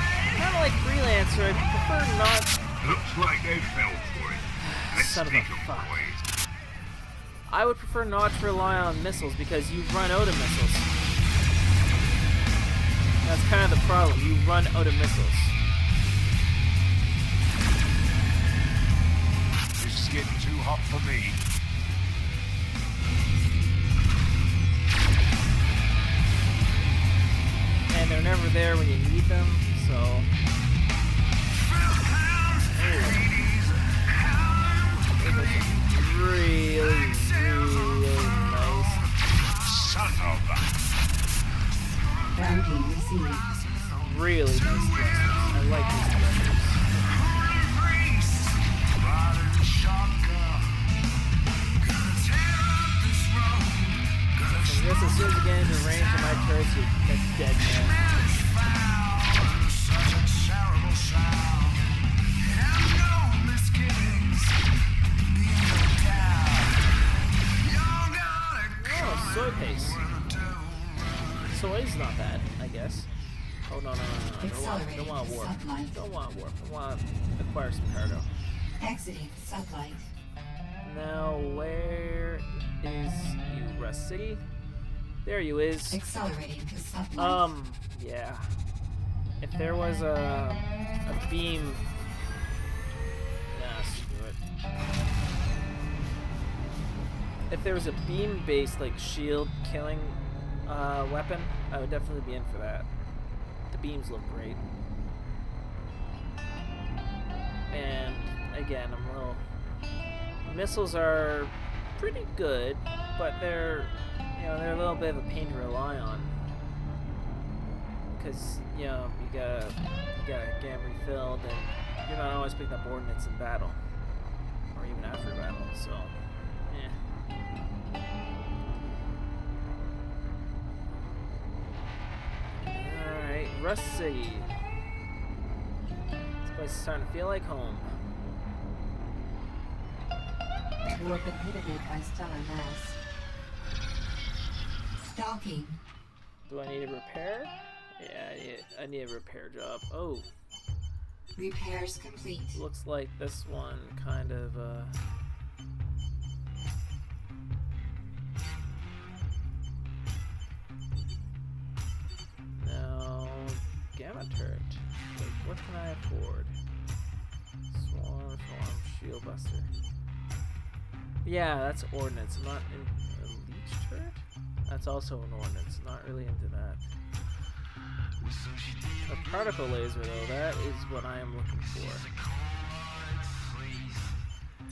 kind of like freelancer, I prefer not Looks like they fell for it. Let's Son of a fuck. I would prefer not to rely on missiles because you run out of missiles. That's kind of the problem. You run out of missiles. This is getting too hot for me. Never there when you need them, so. Ooh. Really, really nice. Son of a... Bounty received. Really nice. I like these dressers. I guess as soon as you get into range of my turrets, you're dead man. Not bad, I guess. Oh no no no no! Don't want, don't want warp. Don't want warp. I want acquire some cargo. Exiting sublight. Now, where is you, Rust City? There you is. Accelerating to sublight. Um, yeah. If there was a, a beam... Nah, screw it. If there was a beam-based, like, shield-killing uh, weapon, I would definitely be in for that. The beams look great. And, again, I'm a little... Missiles are pretty good, but they're, you know, they're a little bit of a pain to rely on because you know you gotta you gotta get refilled, and you're not always picking up ordnance in battle, or even after battle. So, Rust City. This place is starting to feel like home. You have been inhibited by stellar mass. Stalking. Do I need a repair? Yeah, I need, I need a repair job. Oh, Repairs complete. looks like this one kind of uh turret like what can i afford? Swarm swarm shield buster. Yeah that's ordnance. Not in a leech turret? That's also an ordnance. Not really into that. A particle laser though, that is what I am looking for.